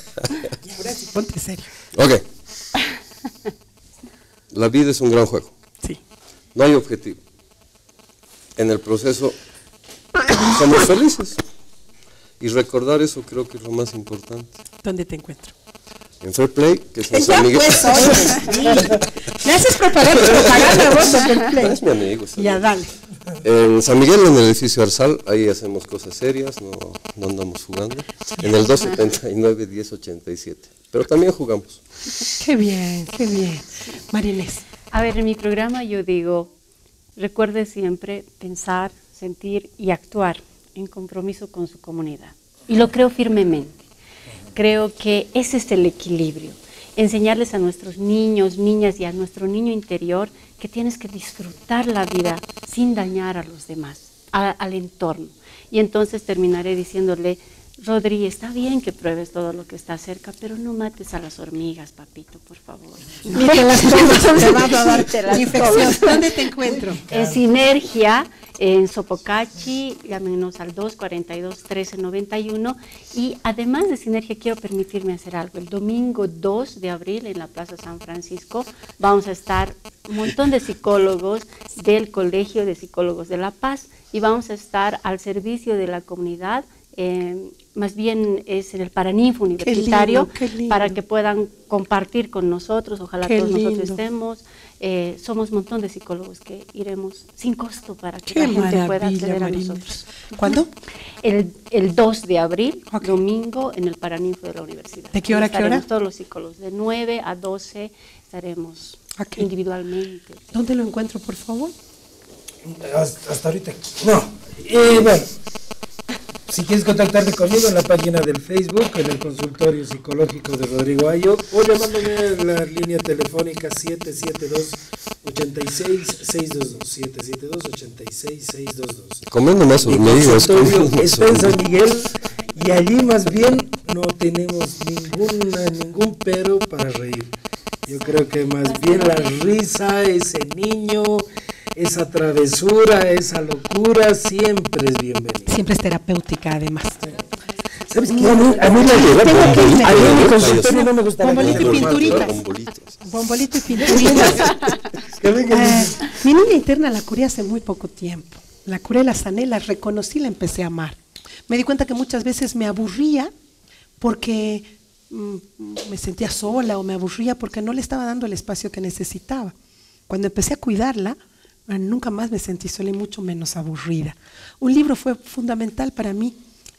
Ahora sí, ponte serio. Ok. La vida es un gran juego. Sí. No hay objetivo. En el proceso somos felices. Y recordar eso creo que es lo más importante. ¿Dónde te encuentro? En Fair Play, que es San Miguel. pues, oye. Me haces propaganda, propaganda vos de Fair Play. Es mi amigo. Ya, dale. En San Miguel, en el edificio Arsal, ahí hacemos cosas serias, no, no andamos jugando. En el 279 1087. Pero también jugamos. Qué bien, qué bien. Marinés. A ver, en mi programa yo digo, recuerde siempre pensar, sentir y actuar en compromiso con su comunidad. Y lo creo firmemente. Creo que ese es el equilibrio. Enseñarles a nuestros niños, niñas y a nuestro niño interior que tienes que disfrutar la vida sin dañar a los demás, a- al entorno. Y entonces terminaré diciéndole, Rodri, está bien que pruebes todo lo que está cerca, pero no mates a las hormigas, papito, por favor. Ni te las te vas a dar Te las infección. tomas. ¿Dónde te encuentro? En Sinergia, en Sopocachi, llámenos al 242-1391. Y además de Sinergia, quiero permitirme hacer algo. El domingo 2 de abril en la Plaza San Francisco vamos a estar un montón de psicólogos del Colegio de Psicólogos de La Paz y vamos a estar al servicio de la comunidad. eh, más bien es en el Paraninfo Universitario qué lindo. para que puedan compartir con nosotros, ojalá Qué todos nosotros estemos. Eh, somos un montón de psicólogos que iremos sin costo para que Qué la gente pueda acceder a nosotros. ¿Cuándo? El, el 2 de abril, domingo, en el Paraninfo de la universidad. ¿De qué hora a qué hora? Todos los psicólogos, de 9 a 12 estaremos individualmente. ¿Dónde lo encuentro, por favor? Hasta, hasta ahorita. No. Eh, bueno, si quieres contactarte conmigo en la página del Facebook, en el consultorio psicológico de Rodrigo Ayo, o llamándome a la línea telefónica 772-86-622. 772-86-622. Comiendo más Mi hormigas. consultorio comiendo más está en San. Miguel y allí más bien no tenemos ninguna, ningún pero para reír. Yo creo que más bien la risa, ese niño, esa travesura, esa locura siempre es bienvenida. Siempre es terapéutica, además. ¿Sabes qué? A mí, a mí la irme. a mí en mi consultorio no me gusta Bombolito y pinturitas. Bombolito y pinturitas. Ah, mi niña interna la curé hace muy poco tiempo. La curé, la sané, la reconocí, la empecé a amar. Me di cuenta que muchas veces me aburría porque mm, me sentía sola o me aburría porque no le estaba dando el espacio que necesitaba. Cuando empecé a cuidarla, nunca más me sentí sola y mucho menos aburrida. Un libro fue fundamental para mí